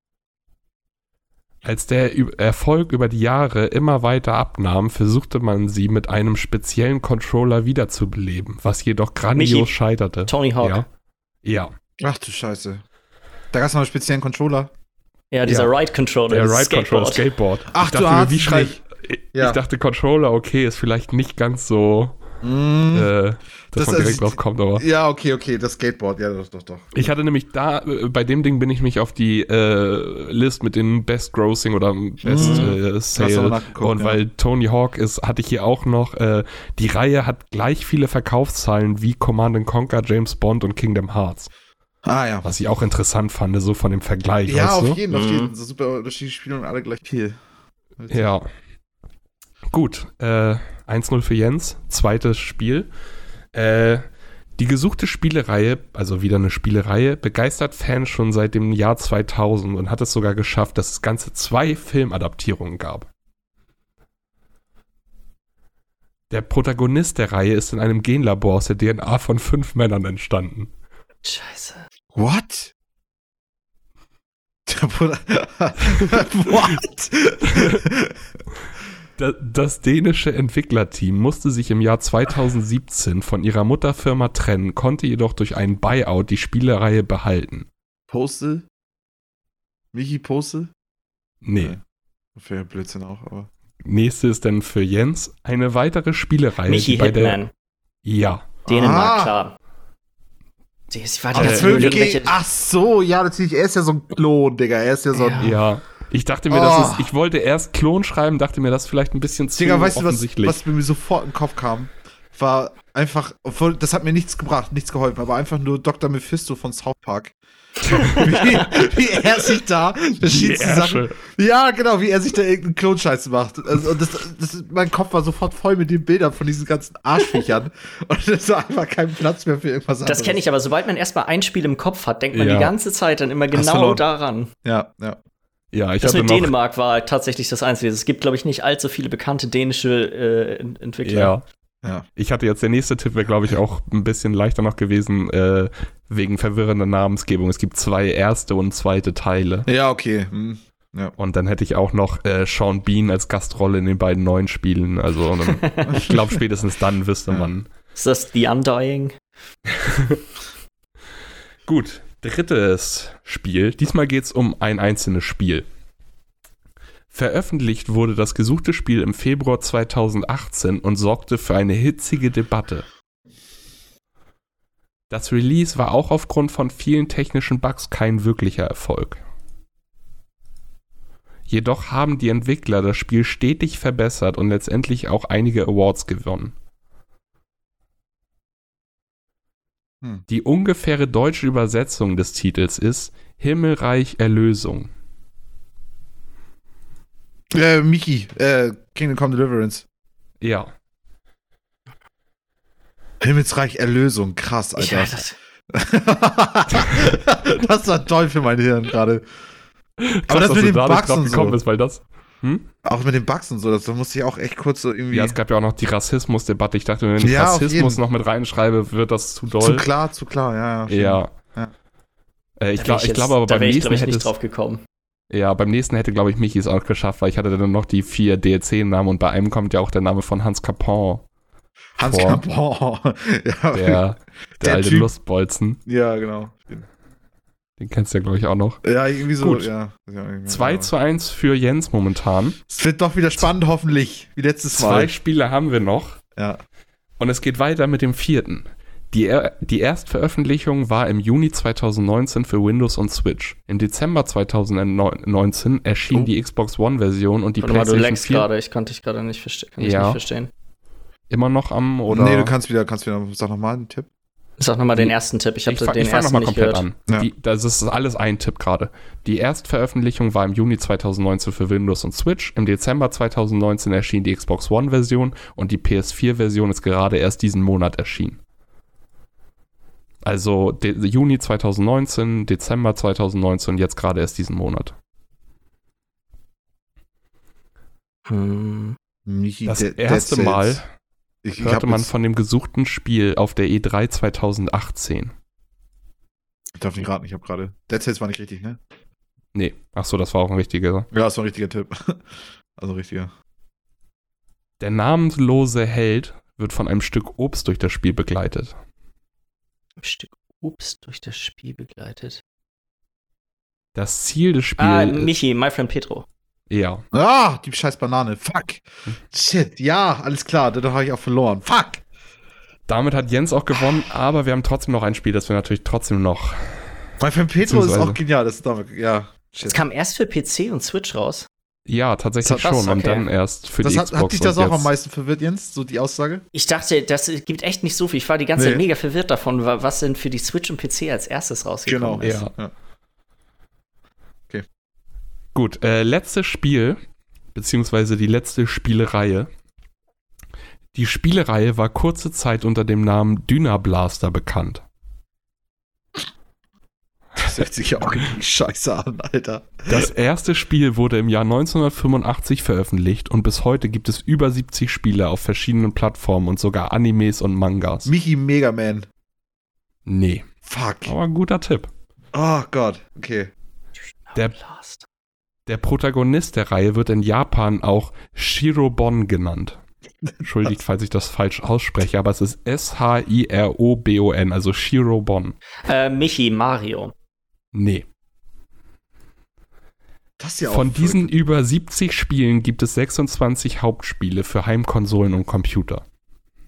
Als der Erfolg über die Jahre immer weiter abnahm, versuchte man sie mit einem speziellen Controller wiederzubeleben, was jedoch grandios Michi, scheiterte. Tony Hawk. Ja. ja. Ach du Scheiße. Da gab es noch einen speziellen Controller. Ja, dieser Ja. Ride Controller. Der dieses Ride Controller Skateboard. Skateboard. Ach, ich du dachte ahnst wie ich? Ja. Ich dachte Controller, okay, ist vielleicht nicht ganz so, Mhm. äh, dass Das man direkt ist- drauf kommt, aber. ja, okay, okay, das Skateboard, ja, doch, doch, doch. Ich hatte nämlich da, äh, bei dem Ding bin ich mich auf die äh, List mit den Best Grossing oder Best Mhm. äh, Sale. Und ja. weil Tony Hawk ist, hatte ich hier auch noch, äh, die Reihe hat gleich viele Verkaufszahlen wie Command Conquer, James Bond und Kingdom Hearts. Ah ja. Was ich auch interessant fand, so von dem Vergleich. Ja, weißt auf du? jeden, auf Mhm. jeden. So super unterschiedliche Spiele und alle gleich viel. Ja. Gut, äh, 1-0 für Jens, zweites Spiel. Äh, die gesuchte Spielereihe, also wieder eine Spielereihe, begeistert Fans schon seit dem Jahr 2000 und hat es sogar geschafft, dass es ganze zwei Filmadaptierungen gab. Der Protagonist der Reihe ist in einem Genlabor aus der DNA von fünf Männern entstanden. Scheiße. What? What? Da- Das dänische Entwicklerteam musste sich im Jahr 2017 von ihrer Mutterfirma trennen, konnte jedoch durch einen Buyout die Spielereihe behalten. Postel? Michi Postel? Nee. Für Blödsinn auch, aber. Nächste ist dann für Jens eine weitere Spielereihe. Michi die bei der, Hitman. Ja. Dänemark, Ah. klar. Das war die okay. Ach so, ja, natürlich. Er ist ja so ein Klon, Digga. Er ist ja so ein. Ja. Ja. Ich dachte mir, Oh. das ist, ich wollte erst Klon schreiben, dachte mir, das ist vielleicht ein bisschen zu Digga, weißt du, was, offensichtlich. was mir sofort in den Kopf kam? War einfach, obwohl, das hat mir nichts gebracht, nichts geholfen, aber einfach nur Dr. Mephisto von South Park. wie, wie er sich da verschiedenste Die Sachen. Ja, genau, wie er sich da irgendeinen Klonscheiß macht. Also, und das, das, mein Kopf war sofort voll mit den Bildern von diesen ganzen Arschviechern. und es war einfach kein Platz mehr für irgendwas anderes. Das kenne ich aber, sobald man erstmal ein Spiel im Kopf hat, denkt man Ja. die ganze Zeit dann immer genau daran. Ja, ja. Ja, ich Das mit Dänemark war tatsächlich das Einzige. Es gibt, glaube ich, nicht allzu viele bekannte dänische äh, Ent- Entwickler. Ja. Ja. Ich hatte jetzt, der nächste Tipp wäre, glaube ich, auch ein bisschen leichter noch gewesen, äh, wegen verwirrender Namensgebung. Es gibt zwei erste und zweite Teile. Ja, okay. Hm. Und dann hätte ich auch noch äh, Sean Bean als Gastrolle in den beiden neuen Spielen. Also dann, ich glaube, spätestens dann wüsste Ja. man. Ist das The Undying? Gut, drittes Spiel. Diesmal geht es um ein einzelnes Spiel. Veröffentlicht wurde das gesuchte Spiel im Februar 2018 und sorgte für eine hitzige Debatte. Das Release war auch aufgrund von vielen technischen Bugs kein wirklicher Erfolg. Jedoch haben die Entwickler das Spiel stetig verbessert und letztendlich auch einige Awards gewonnen. Hm. Die ungefähre deutsche Übersetzung des Titels ist Himmelreich Erlösung. Äh, Miki, äh, Kingdom Come Deliverance. Ja. Himmelsreich Erlösung, krass, Ja, Alter. das, das war toll für mein Hirn gerade. Aber das dass mit du den Bugs und gekommen so. bist, weil das. Hm? Auch mit den Bugs und so, das, da musste ich auch echt kurz so irgendwie. Ja, es gab ja auch noch die Rassismusdebatte. Ich dachte, wenn ich Ja, Rassismus noch mit reinschreibe, wird das zu doll. zu klar, zu klar, ja. ja. Ja. Ja. Äh, ich da glaube ich glaub aber da beim ich, nächsten glaub ich, hätte nicht es, drauf gekommen. ja, beim nächsten hätte, glaube ich, Michi es auch geschafft, weil ich hatte dann noch die vier DLC-Namen und bei einem kommt ja auch der Name von Hans Capon, Hans Vor. Capon. ja, der, der, Der alte Typ. Lustbolzen. ja, genau. Den kennst du ja, glaube ich, auch noch. Ja, irgendwie so, Gut. ja. ja 2 zu 1 für Jens momentan. Es wird doch wieder spannend, hoffentlich, wie letztes Zwei Mal. Spiele haben wir noch. Ja. Und es geht weiter mit dem vierten. Die, er die Erstveröffentlichung war im Juni 2019 für Windows und Switch. Im Dezember 2019 erschien Oh. die Xbox One-Version und die Warte mal, du PlayStation lenkst 4 gerade. Ich konnte dich gerade nicht, verste Ja. nicht verstehen. immer noch am oder Nee, du kannst wieder, kannst wieder, sag nochmal einen Tipp. Sag nochmal den ersten Tipp. Ich habe ich, fa- den ich fange ersten nochmal nicht komplett gehört. an. Ja. Die, das ist alles ein Tipp gerade. Die Erstveröffentlichung war im Juni 2019 für Windows und Switch. Im Dezember 2019 erschien die Xbox One-Version und die PS4-Version ist gerade erst diesen Monat erschienen. Also de Juni 2019, Dezember 2019 und jetzt gerade erst diesen Monat. Hm. Das erste. Mal ich, ich hörte man von dem gesuchten Spiel auf der E E3 2018. Ich darf nicht raten, ich habe gerade. Dead Cells war nicht richtig, ne? Nee, ach so, das war auch ein richtiger. Ja, das war ein richtiger Tipp. Also richtiger. Der namenlose Held wird von einem Stück Obst durch das Spiel begleitet. Ein Stück Obst durch das Spiel begleitet. Das Ziel des Spiels Ah, ist, Michi, My Friend Petro. Ja, Ah, die scheiß Banane. Fuck. Shit, ja, alles klar, da habe ich auch verloren. Fuck. damit hat Jens auch gewonnen, aber wir haben trotzdem noch ein Spiel, das wir natürlich trotzdem noch. Mein Fan Petro ist Beziehungsweise- auch genial, das ist damit, ja. Es Shit. kam erst für PC und Switch raus. Ja, tatsächlich Krass, schon und okay. dann erst für Das die hat, Xbox. hat dich das und auch am meisten verwirrt, Jens, so die Aussage? Ich dachte, das gibt echt nicht so viel. Ich war die ganze Zeit Nee. mega verwirrt davon, wa- was denn für die Switch und PC als erstes rausgekommen Genau. ist. Ja. Ja. Gut, äh, letztes Spiel, beziehungsweise die letzte Spielereihe. Die Spielereihe war kurze Zeit unter dem Namen Dynablaster bekannt. Das hört sich ja auch richtig scheiße an, Alter. Das erste Spiel wurde im Jahr 1985 veröffentlicht und bis heute gibt es über 70 Spiele auf verschiedenen Plattformen und sogar Animes und Mangas. Michi Mega Man. Nee, Fuck. aber ein guter Tipp. Oh Gott, okay. Der- Blast. Der Protagonist der Reihe wird in Japan auch Shirobon genannt. Entschuldigt, falls ich das falsch ausspreche, aber es ist S-H-I-R-O-B-O-N, also Shirobon. Äh, Michi, Mario. Nee. Das ja auch Von diesen verrückt. über 70 Spielen gibt es 26 Hauptspiele für Heimkonsolen und Computer.